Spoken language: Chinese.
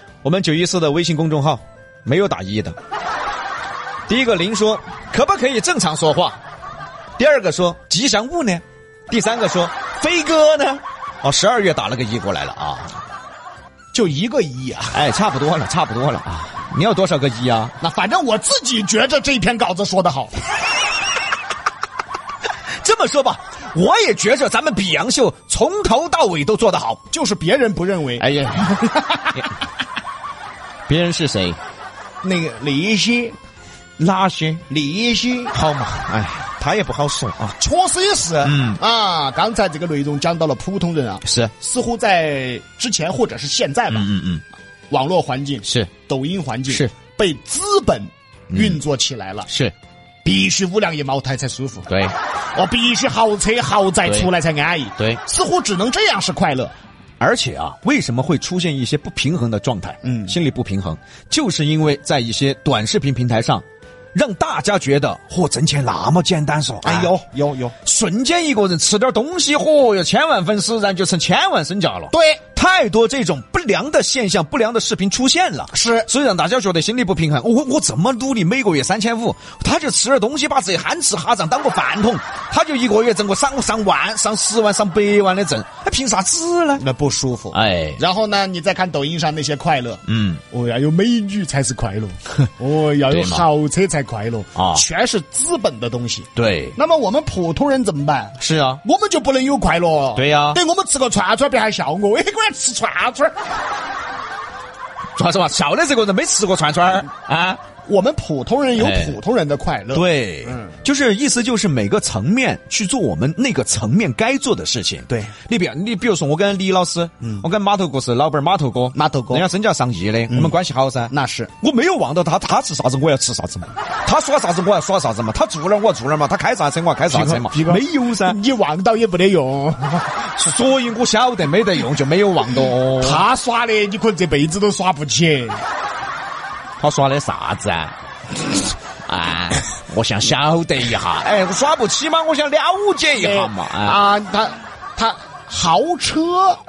我们九一四的微信公众号没有打一的。第一个零说可不可以正常说话？第二个说吉祥物呢？第三个说飞哥呢？哦，十二月打了个一过来了啊！就一个一啊。哎，差不多了，差不多了啊！你要多少个一啊？那反正我自己觉着这篇稿子说得好。这么说吧，我也觉着咱们比洋秀从头到尾都做得好。就是别人不认为。哎 呀，别人是谁？那个李希，拉些李希好嘛？哎，他也不好说啊。确实也是，嗯啊，刚才这个内容讲到了普通人啊，是，似乎在之前或者是现在吧，嗯嗯，网络环境、是抖音环境是嗯被资本运作起来了，是，必须五粮液茅台才舒服，对我必须豪车豪宅对出来才安逸，对。似乎只能这样是快乐。而且啊，为什么会出现一些不平衡的状态？嗯心理不平衡，就是因为在一些短视频平台上，让大家觉得嚯挣钱那么简单嗦。哎，有有有，瞬间一个人吃点东西，嚯有千万粉丝，然后就成千万身价了。对，太多这种不良的现象、不良的视频出现了。是所以让大家觉得心理不平衡。哦我我怎么努力每个月三千五，他就吃点东西把自己憨吃哈胀当个饭桶，他就一个月挣个上上万、上十万、上百万的挣，他凭啥子呢？那不舒服。哎，然后呢，你再看抖音上那些快乐，嗯，哦，要有美女才是 快乐，哦，要有对嘛豪车才快乐啊全是资本的东西。对，那么我们普通人怎么办？是啊，我们就不能有快乐？对呀对我们吃个串串，别还笑我， 哎，我要吃串串。说实话，笑的这个人没吃过串串儿啊。我们普通人有哎普通人的快乐，，对，嗯就是意思就是每个层面去做我们那个层面该做的事情。对，你比你比如说我跟李老师，我跟码头哥是老板码头哥，码头哥嗯人家身价上亿的，我们关系好噻。那是我没有望到他，他吃啥子我要吃啥子嘛，他耍啥子我要耍啥子嘛，他住哪儿我要住哪儿嘛，他开啥车我要开啥车嘛皮哥，没有噻。你望到也没得用。所以我晓得没得用，就没有望到。他耍的，你可能这辈子都耍不起。他耍的啥子 啊？啊，我想晓得一下。哎，我耍不起嘛，我想了解一下嘛。哎啊，他他豪车，